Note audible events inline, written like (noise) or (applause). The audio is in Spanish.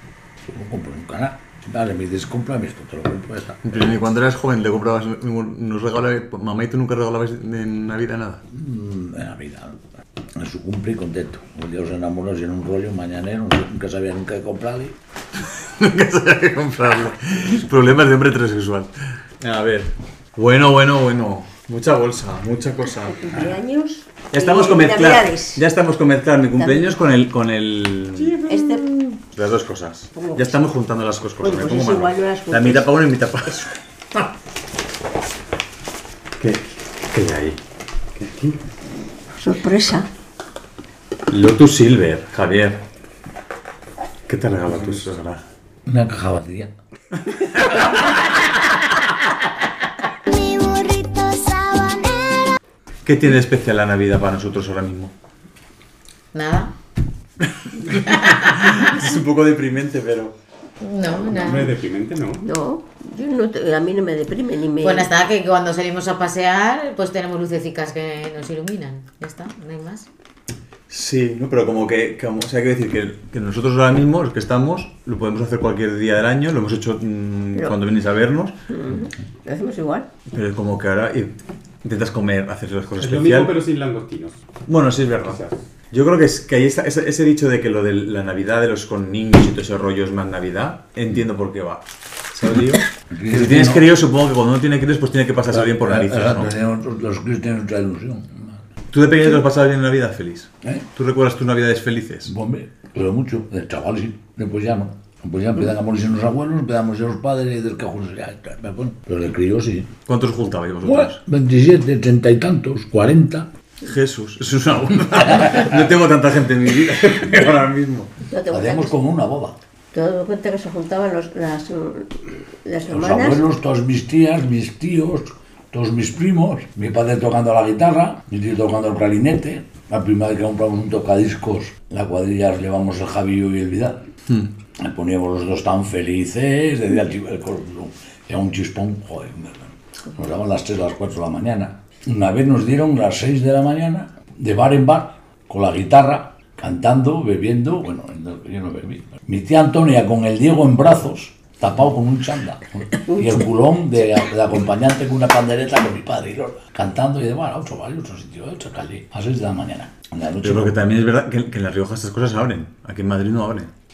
Yo no compro nunca nada. Vale, me dices, cómprame esto, te lo compro, ya está. Pero ni cuando eras joven le comprabas ningún- nos regalaba mamá y tú nunca regalabas en Navidad nada. (laughs) Mm, En la vida. En su cumple y contento. Un día os enamoráis en un rollo mañanero, nunca sabía nunca qué comprarle. Nunca sabía qué comprarlo. Problemas de hombre heterosexual. A ver. Bueno, bueno, bueno. Mucha bolsa, mucha cosa. Cumpleaños. Ya estamos con y mezclar. navidades. Ya estamos con mezclar mi cumpleaños con el con el Este, las dos cosas. Ya estamos juntando las dos cosas. Bueno, me pues pongo es malo. igual, no las la juntes. mitad para uno y mitad para otro. (laughs) ¿Qué? ¿Qué hay ahí? ¿Qué hay aquí? sorpresa. Lotus Silver, Javier. ¿Qué te regala tu sogra? Una caja vacía. ¿Qué tiene de especial la Navidad para nosotros ahora mismo? Nada. (laughs) Es un poco deprimente, pero. No, No nada. es deprimente, ¿no? No, yo no te- a mí no me deprime ni me. Bueno, está Pues que cuando salimos a pasear, pues tenemos lucecicas que nos iluminan. Ya está, no hay más. Sí, no, pero como que. como- o sea, hay que decir que, que nosotros ahora mismo, los que estamos, lo podemos hacer cualquier día del año, lo hemos hecho mm, Pero- cuando venís a vernos, Lo hacemos igual. pero es como que ahora eh, intentas comer, hacer las cosas Es lo mismo, especial. pero sin langostinos. Bueno, sí, es verdad. O sea. Yo creo que, es, que hay esa- esa- ese dicho de que lo de la Navidad de los con niños y todo ese rollo es más Navidad, entiendo por qué va. ¿Sabes, (laughs) tío? Que si tienes crío, supongo que cuando no tiene críos, pues tiene que pasarse bien por narices, Exacto, ¿no? teníamos- eh, Los críos tienen otra ilusión. ¿Tú de pequeño te lo pasabas bien en Navidad, feliz? ¿Eh? ¿Tú recuerdas tus Navidades felices? Hombre, pero mucho. De chaval sí. Después ya no. Pues ya empiezan a morirse los abuelos, empezamos ya los padres y del cajón se Bueno, pero de crío sí. ¿Cuántos juntabais Bueno, vosotros? 27, 30 y tantos, 40. Jesús, eso es una boda. (laughs) No tengo tanta gente en mi vida (laughs) ahora mismo. No te cuenta Hacíamos que, como una boda. te das cuenta que se juntaban los, las, mm, las Los hermanas. abuelos, todas mis tías, mis tíos, todos mis primos, mi padre tocando la guitarra, mi tío tocando el clarinete. La primera vez que compramos un tocadiscos, la cuadrilla os llevamos el Javillo y el Vidal. Le poníamos los dos tan felices, decía el chico, el coro, era un chispón, joder, me- nos daban las 3, las 4 de la mañana. Una vez nos dieron las 6 de la mañana, de bar en bar, con la guitarra, cantando, bebiendo, bueno, no- yo no bebí, Mi tía Antonia con el Diego en brazos, tapado con un chándal. Y el culón de la, de acompañante con una pandereta con mi padre y Lola, cantando y demás, a ocho varios, otro sitio, a ocho cali, a seis de la mañana. En la noche, Yo creo que también es verdad que, que en La Rioja estas cosas abren. Aquí en Madrid no abren.